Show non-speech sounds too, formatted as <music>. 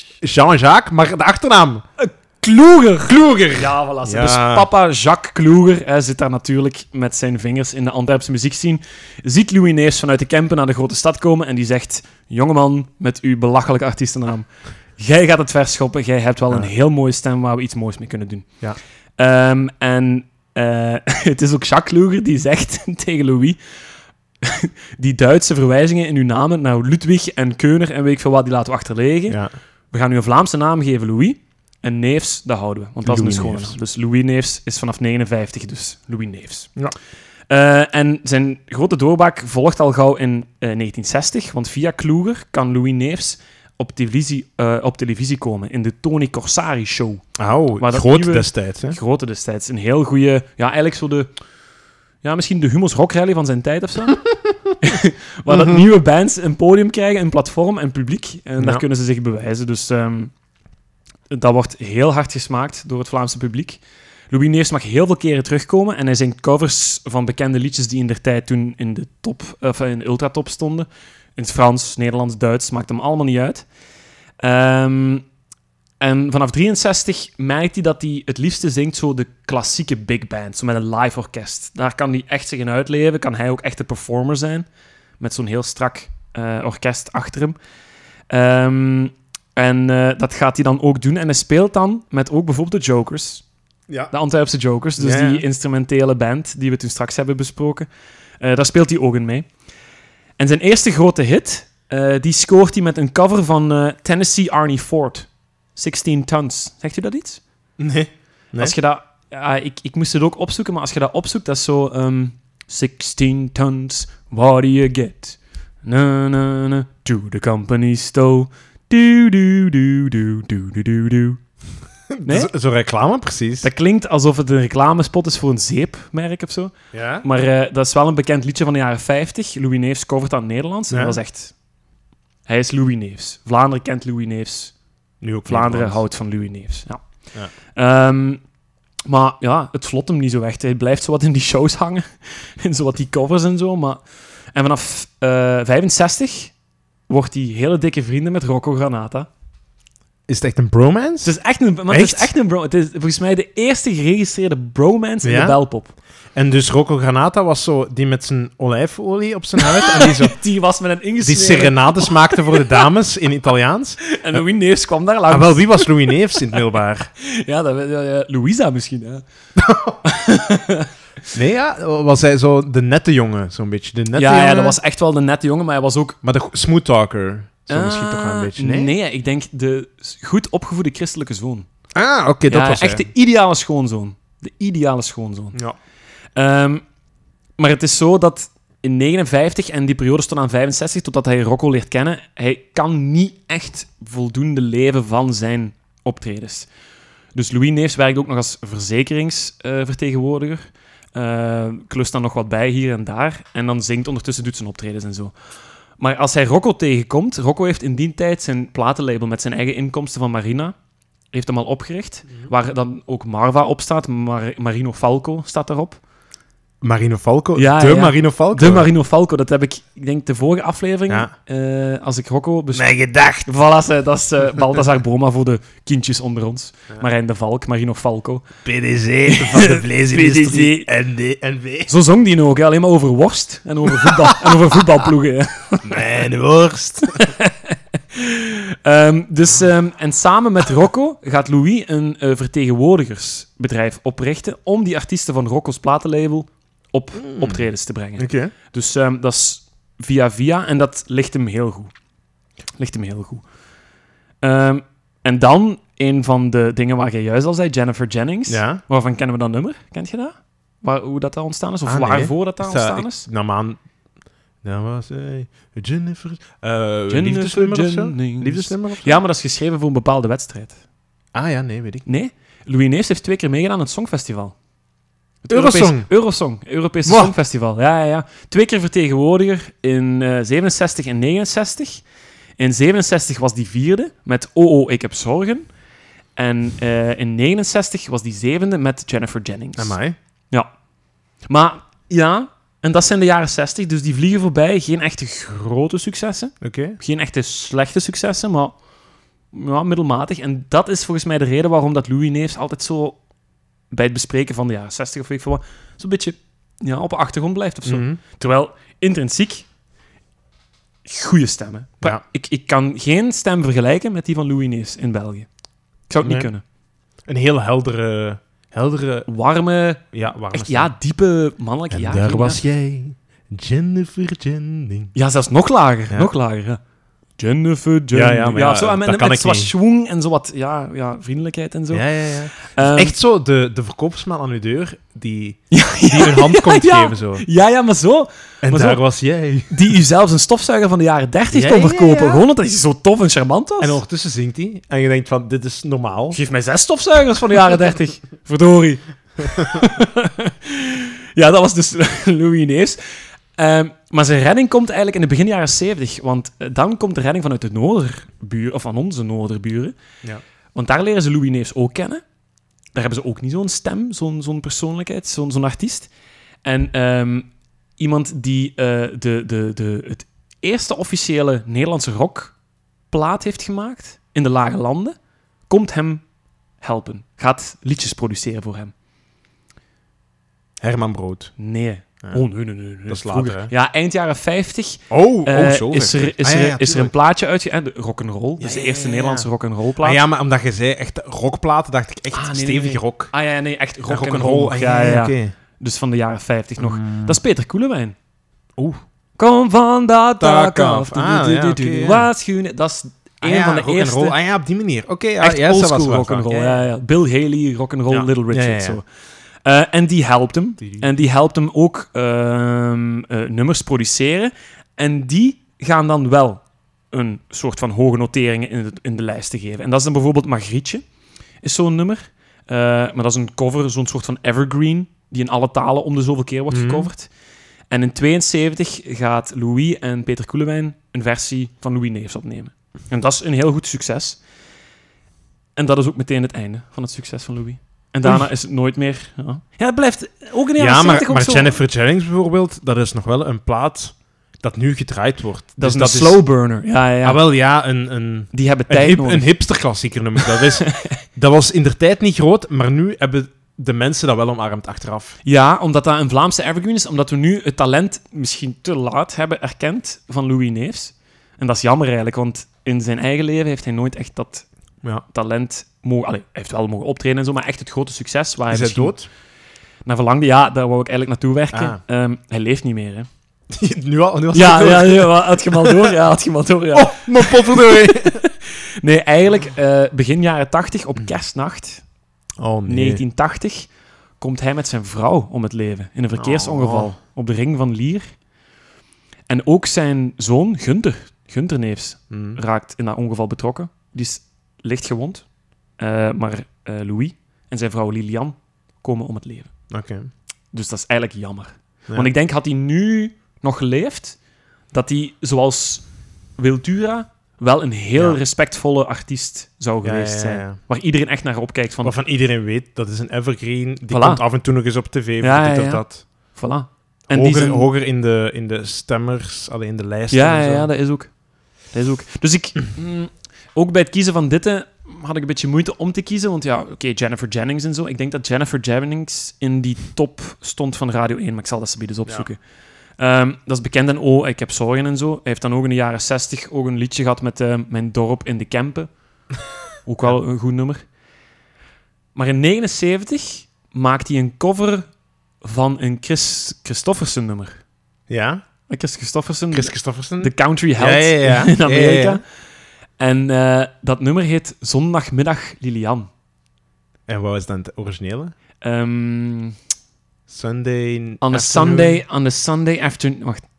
Jean-Jacques, maar de achternaam. Kloeger. Kloeger. Ja, voilà. Ja. Dus papa Jacques Kloeger hè, zit daar natuurlijk met zijn vingers in de Antwerpse muziekscene. Ziet Louis Nees vanuit de Kempen naar de grote stad komen en die zegt... Jongeman, met uw belachelijke artiestennaam. Jij gaat het verschoppen. Jij hebt wel Ja. een heel mooie stem waar we iets moois mee kunnen doen. Ja. Ehm, en eh, <laughs> het is ook Jacques Kloeger die zegt <laughs> tegen Louis... Die Duitse verwijzingen in uw namen naar Ludwig en Keuner en weet ik veel wat, die laten we achterwege. Ja. We gaan nu een Vlaamse naam geven, Louis. En Neefs, dat houden we, want dat Louis is een schone Neefs. naam. Dus Louis Neefs is vanaf 59, dus Louis Neefs. Ja. Eh, en zijn grote doorbraak volgt al gauw in eh, 1960, want via Kloeger kan Louis Neefs op televisie, eh, op televisie komen in de Tony Corsari Show. Oh, Maar dat groot nieuwe- destijds, hè? Grote destijds. Een heel goede, ja, eigenlijk zo de. Ja, misschien de Hummels Rock Rally van zijn tijd of zo. Waar dat nieuwe bands een podium krijgen, een platform en publiek. En daar Ja. kunnen ze zich bewijzen. Dus ehm, dat wordt heel hard gesmaakt door het Vlaamse publiek. Louis Neers mag heel veel keren terugkomen en hij zingt covers van bekende liedjes die in der tijd toen in de top, of in de ultratop stonden. In het Frans, Nederlands, Duits, maakt hem allemaal niet uit. Ehm, en vanaf 63 merkt hij dat hij het liefste zingt zo de klassieke big band, zo met een live orkest. Daar kan hij echt zich in uitleven, kan hij ook echt de performer zijn, met zo'n heel strak eh, orkest achter hem. Ehm, en eh, dat gaat hij dan ook doen. En hij speelt dan met ook bijvoorbeeld de Jokers. Ja. De Antwerpse Jokers, dus Ja, ja. die instrumentele band die we toen straks hebben besproken. Eh, daar speelt hij ook in mee. En zijn eerste grote hit, eh, die scoort hij met een cover van eh, Tennessee Arnie Ford. 16 Tons. Zegt u dat iets? Nee. Nee. Als je dat... ja, ik, ik moest het ook opzoeken, maar als je dat opzoekt, dat is zo... ehm 16 Tons, what do you get? Na, na, na, to the company store. Do, do, do, do, do, do, do, do. Nee? Zo- Zo'n reclame, precies. Dat klinkt alsof het een reclamespot is voor een zeepmerk of zo. Ja. Maar eh, dat is wel een bekend liedje van de jaren 50. Louis Neefs covert aan Nederlands. En Ja. dat is echt... Hij is Louis Neefs. Vlaanderen kent Louis Neefs. Nu ook Vlaanderen Nederlands. houdt van Louis Neefs. Ja. Ehm, maar ja, het vlot hem niet zo echt. Hij blijft zo wat in die shows hangen. <laughs> In zo wat die covers en zo. Maar... En vanaf eh 65 wordt hij hele dikke vrienden met Rocco Granata. Is het echt een bromance? Het is echt een, maar het is Echt? echt een bro. Het is volgens mij de eerste geregistreerde bromance in Ja? de belpop. En dus Rocco Granata was zo die met zijn olijfolie op zijn huid en die, <laughs> zo, Die was met een die ingesneden. serenades maakte voor de dames in Italiaans. En Louis Neefs kwam daar Ah, langs. wel, wie was Louis Neefs in het middelbaar? Ja, dat, weet- ja, ja, Louisa misschien. Hè. Nee, ja, was hij zo de nette jongen, zo'n beetje. De nette Ja, ja, jongen, dat was echt wel de nette jongen, maar hij was ook... Maar de go- smooth talker, zo Ah, misschien toch wel een beetje. Nee? Nee, ik denk de s- goed opgevoede christelijke zoon. Ah, oké, dat ja, was echt hij. de ideale schoonzoon. De ideale schoonzoon. Ja. Ehm, maar het is zo dat in 59 en die periode stond aan 65, totdat hij Rocco leert kennen, hij kan niet echt voldoende leven van zijn optredens. Dus Louis Neefs werkt ook nog als verzekeringsvertegenwoordiger. klust dan nog wat bij hier en daar. En dan zingt ondertussen, doet zijn optredens en zo. Maar als hij Rocco tegenkomt... Rocco heeft in die tijd zijn platenlabel met zijn eigen inkomsten van Marina... heeft hem al opgericht. Waar dan ook Marva op staat. Mar- Marino Falco staat daarop. Marino Falco? Ja, de ja, ja. Marino Falco? De Marino Falco, dat heb ik, ik denk, de vorige aflevering, Ja. eh, als ik Rocco bespreek. Dus Mijn gedacht. <laughs> Voilà, ze- dat is eh Balthazar Boma voor de kindjes onder ons. Marijn de Valk, Marino Falco. PDC van <laughs> de vleesindustrie. NV. Zo zong die nou ook, hè, alleen maar over worst en over, voetbal, en over voetbalploegen. hè. <laughs> Mijn <laughs> worst. Ehm, dus, ehm, en samen met Rocco gaat Louis een eh, vertegenwoordigersbedrijf oprichten om die artiesten van Rocco's platenlabel op optredens te brengen. Oké. Dus ehm, dat is via via en dat ligt hem heel goed. Ligt hem heel goed. Ehm, en dan een van de dingen waar jij juist al zei, Jennifer Jennings. Ja. Waarvan kennen we dat nummer? Kent je dat? Waar, hoe dat daar ontstaan is? Of Ah, nee. waarvoor dat daar Ik sta- ontstaan ik- is? nam aan... Dat was... eh, Jennifer... eh liefdesnummer Jennifer of zo? Jennings. Liefdesnummer of zo? Ja, maar dat is geschreven voor een bepaalde wedstrijd. Ah ja, nee, weet ik. Nee, Louis Neefs heeft twee keer meegedaan aan het Songfestival. Het Eurosong. Europees- Eurosong, Europese Wow. Songfestival. Ja, ja, ja. Twee keer vertegenwoordiger in eh, 67 en 69. In 67 was die vierde met OO, ik heb zorgen. En eh, in 69 was die zevende met Jennifer Jennings. Amai. Ja. Maar ja, en dat zijn de jaren 60, dus die vliegen voorbij. Geen echte grote successen. Oké. Geen echte slechte successen, maar ja, middelmatig. En dat is volgens mij de reden waarom dat Louis Neefs altijd zo bij het bespreken van de jaren 60 of weet ik veel wat, zo'n beetje ja, op de achtergrond blijft of zo. Mhm. Terwijl intrinsiek goede stemmen. Pra- Ja. Ik, ik kan geen stem vergelijken met die van Louis Neefs in België. Ik zou het Nee. niet kunnen. Een heel heldere... Heldere... Warme, Ja, warme echt stem. ja, diepe mannelijke En ja, daar ja. was jij, Jennifer Jennings. Ja, zelfs nog lager. Ja. Nog lager, ja. Jennifer, Jennifer. Ja, ja, maar ja, zo, en met, dat kan met ik zo wat niet. schwung en zo wat ja, ja, vriendelijkheid en zo. Ja, ja, ja. Ehm, Echt zo, de, de verkoopsman aan uw deur, die, Ja, die <laughs> ja, een <laughs> hand komt ja. geven zo. ja, ja, maar zo. En Maar zo- daar was jij. Die u zelfs een stofzuiger van de jaren 30 Ja, kon ja, verkopen. ja. Gewoon omdat hij zo tof en <laughs> charmant was. En ondertussen zingt hij. En je denkt van, dit is normaal. Geef mij zes stofzuigers van de jaren 30. Verdorie. <laughs> ja, dat was dus <laughs> Louis Neefs. Ehm, maar zijn redding komt eigenlijk in de begin jaren 70. Want eh, dan komt de redding vanuit de Noorderbuur, of van onze Noorderburen. Ja. Want daar leren ze Louis Neefs ook kennen. Daar hebben ze ook niet zo'n stem, zo'n zo'n persoonlijkheid, zo'n zo'n artiest. En ehm, iemand die eh, de, de, de, het eerste officiële Nederlandse rockplaat heeft gemaakt in de Lage Landen, komt hem helpen. Gaat liedjes produceren voor hem. Herman Brood. Nee. Ja. Oh, nee, nee, nee. nee. Dat is Vroeger. later, hè? Ja, eind jaren 50 Oh, eh, is, er, is, Ah, ja, ja, er, is er een tuurlijk. plaatje uitgegeven. eh, de Rock'n'roll. dus de ja, eerste ja, ja. Nederlandse rock'n'roll plaat. Ah, ja, maar omdat je zei echt rockplaten, dacht ik echt Ah, nee, nee, stevige nee. rock. Ah, ja, nee, echt Ja, rock, and Rock'n'roll. roll. Ah, Ja, ja, ja. oké. Dus van de jaren 50 nog. Mm. Dat is Peter Koelewijn. Oeh. Kom van dat Dak dak af. af. Ah, Du- du- ja, du- du- oké, du- ja. waarschuwen. Dat is Ah, een ja, van de rock and eerste... roll. Ah ja, op die manier. Oké, ja, echt ja, dat was oldschool wel rock and roll. waar. Ja, ja. Bill Haley, rock and roll, Ja. Little Richard. Ja, ja, ja. Zo. Eh, en die helpt hem. Die- En die helpt hem ook ehm, eh, nummers produceren. En die gaan dan wel een soort van hoge noteringen in de, in de lijsten geven. En dat is dan bijvoorbeeld Margrietje, is zo'n nummer. Eh, maar dat is een cover, zo'n soort van evergreen, die in alle talen om de zoveel keer wordt Mhm. gecoverd. En in 72 gaat Louis en Peter Koelewijn een versie van Louis Neefs opnemen. En dat is een heel goed succes. En dat is ook meteen het einde van het succes van Louis. En daarna is het nooit meer... Ja, ja het blijft ook in de Ja, jaren 70 maar, ook maar zo. Jennifer Jennings bijvoorbeeld, dat is nog wel een plaat dat nu gedraaid wordt. Dat Dus is een slow burner. Ja, ja, ja. Ah, wel ja, een, een, Die hebben een, tijd hip, nodig. een hipsterklassieker noem ik dat. <laughs> Dus, dat was in der tijd niet groot, maar nu hebben de mensen dat wel omarmd achteraf. Ja, omdat dat een Vlaamse evergreen is. Omdat we nu het talent misschien te laat hebben erkend van Louis Neefs. En dat is jammer eigenlijk, want in zijn eigen leven heeft hij nooit echt dat Ja. talent mogen... Allee, hij heeft wel mogen optreden en zo, maar echt het grote succes waar hij Is hij Ah, misschien dood? <laughs> naar verlangde. Ja, daar wou ik eigenlijk naartoe werken. Ah. Ehm, hij leeft niet meer, hè. nu al? Nu was Ja, hij dood. ja, ja, had je hem al door? Ja, had je hem al door, ja. Oh, mijn <laughs> potverdorie. Nee, eigenlijk eh, begin jaren 80, op kerstnacht Oh, 1980 komt hij met zijn vrouw om het leven in een verkeersongeval Oh. op de ring van Lier. En ook zijn zoon, Gunther, Gunther Neefs, Hmm. raakt in dat ongeval betrokken. Die is licht gewond, Eh, maar eh, Louis en zijn vrouw Lilian komen om het leven. Oké. Dus dat is eigenlijk jammer. Ja. Want ik denk, had hij nu nog geleefd, dat hij, zoals Wiltura, wel een heel Ja. respectvolle artiest zou Ja, geweest ja, ja, zijn. ja. Waar iedereen echt naar opkijkt van, Waarvan iedereen weet, dat is een evergreen. Die Voilà. komt af en toe nog eens op tv. voor Ja, dit ja, of ja. dat. Voilà. En En hoger, die zijn- hoger in, de, in de stemmers, alleen in de lijst. ja, en ja, zo. ja, dat is ook. Dat is ook. Dus ik, mm, ook bij het kiezen van dit eh, had ik een beetje moeite om te kiezen. Want ja, oké, Jennifer Jennings en zo. Ik denk dat Jennifer Jennings in die top stond van Radio 1, maar ik zal dat ze dus opzoeken. Ehm, dat is bekend en oh, ik heb zorgen en zo. Hij heeft dan ook in de jaren 60 ook een liedje gehad met eh, Mijn dorp in de <laughs> Kempen. ook wel een goed nummer. Maar in 79 maakt hij een cover van een Chris Christoffersen nummer. ja. Chris Christoffersen, Chris Christofferson. de country held Mhm. Ja, ja, ja. <laughs> in Ja, Amerika. ja, En eh, dat nummer heet Zondagmiddag Lilian. En wat is dan het originele? Ehm, Sunday. on, a afternoon. Sunday, on a Sunday afternoon... Wacht.